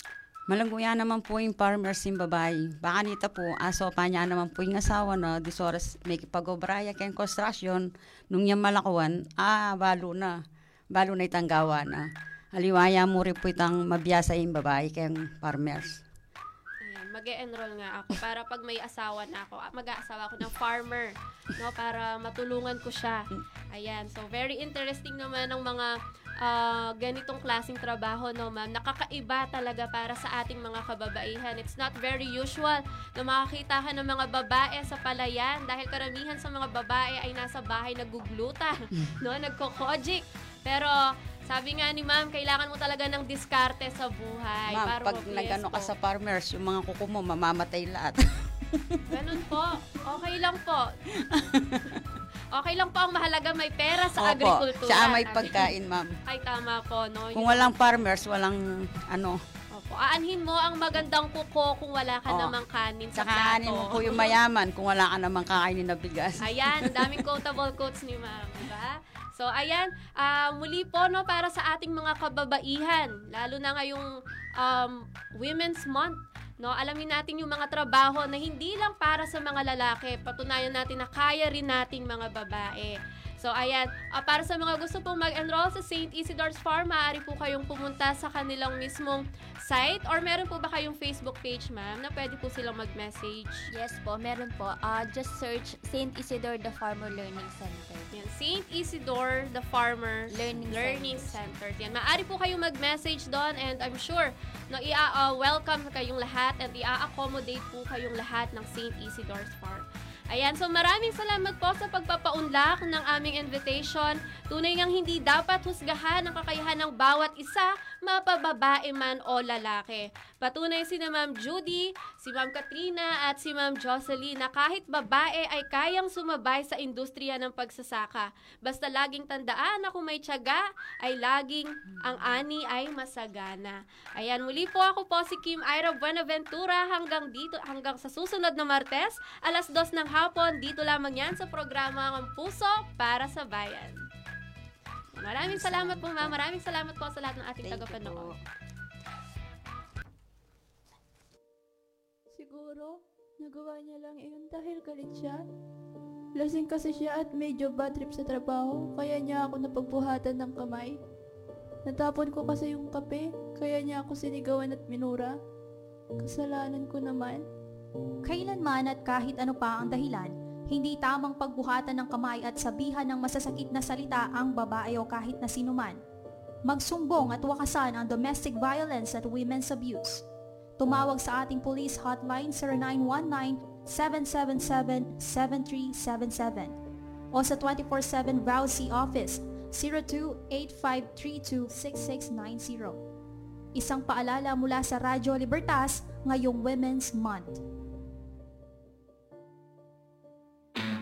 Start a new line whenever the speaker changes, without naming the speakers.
Malangguya naman po yung farmers yung babae. Baka nita po, aso pa niya naman po yung asawa na di oras may kipagobraya kayong construction. Nung yung malakuan, ah, balo na. Balo na itang gawa na. Haliwaya mo rin po itang mabiyasa yung babae kayong farmers.
Ayan, mag enroll nga ako para pag may asawa na ako, ah, mag-aasawa ako ng farmer, no, para matulungan ko siya. Ayan, so very interesting naman ang mga ah, ganitong klaseng trabaho, no, ma'am. Nakakaiba talaga para sa ating mga kababaihan. It's not very usual na makakita ka ng mga babae sa palayan dahil karamihan sa mga babae ay nasa bahay nagugluta, no, nagkokojik. Pero sabi nga ni ma'am, kailangan mo talaga ng diskarte sa buhay.
Ma'am,
para
pag nagano ka sa farmers, yung mga kuko mo, mamamatay lahat.
Ganun po. Okay lang po. Okay lang po ang mahalaga may pera sa
Opo,
agrikultura.
siya may pagkain, ma'am.
Ay, tama po. No?
Kung walang farmers, walang ano.
Opo. Aanhin mo ang magandang kuko kung wala ka
Oo.
namang kanin sa plato.
anin mo po yung mayaman kung wala ka namang kakainin na bigas.
Ayan, daming quotable quotes ni ma'am, di ba? So, ayan, ah, muli po, no, para sa ating mga kababaihan, lalo na ngayong um, Women's Month, no, alamin natin yung mga trabaho na hindi lang para sa mga lalaki, patunayan natin na kaya rin nating mga babae. So, ayan, ah, para sa mga gusto pong mag-enroll sa St. Isidore's Farm, maaari po kayong pumunta sa kanilang mismong site or meron po ba kayong Facebook page, ma'am, na pwede po silang mag-message?
Yes po, meron po. Ah, just search St. Isidore the Farmer Learning Center.
Yan, St. Isidore the Farmer
Learning,
Learning Center. Yan, maaari po kayong mag-message doon and I'm sure no, i-welcome kayong lahat at i-accommodate po kayong lahat ng St. Isidore's Farm. Ayan, so maraming salamat po sa pagpapaunlak ng aming invitation. Tunay ngang hindi dapat husgahan ang kakayahan ng bawat isa, mapababae man o lalaki. Patunay si na Ma'am Judy, si Ma'am Katrina at si Ma'am Jocelyn na kahit babae ay kayang sumabay sa industriya ng pagsasaka. Basta laging tandaan na kung may tiyaga ay laging ang ani ay masagana. Ayan, muli po ako po si Kim Ira Buenaventura hanggang dito, hanggang sa susunod na Martes, alas dos ng hapon, dito lamang yan sa programa ng Puso para sa Bayan. Maraming salamat po, ma'am. Maraming salamat po sa lahat ng ating tagapanood.
Siguro, nagawa niya lang iyon dahil galit siya. Lasing kasi siya at medyo bad trip sa trabaho, kaya niya ako napagbuhatan ng kamay. Natapon ko kasi yung kape, kaya niya ako sinigawan at minura. Kasalanan ko naman.
Kailanman at kahit ano pa ang dahilan, hindi tamang pagbuhatan ng kamay at sabihan ng masasakit na salita ang babae o kahit na sinuman. Magsumbong at wakasan ang domestic violence at women's abuse. Tumawag sa ating police hotline 0919-777-7377 o sa 24-7 Rousey Office 02-8532-6690. Isang paalala mula sa Radyo Libertas ngayong Women's Month.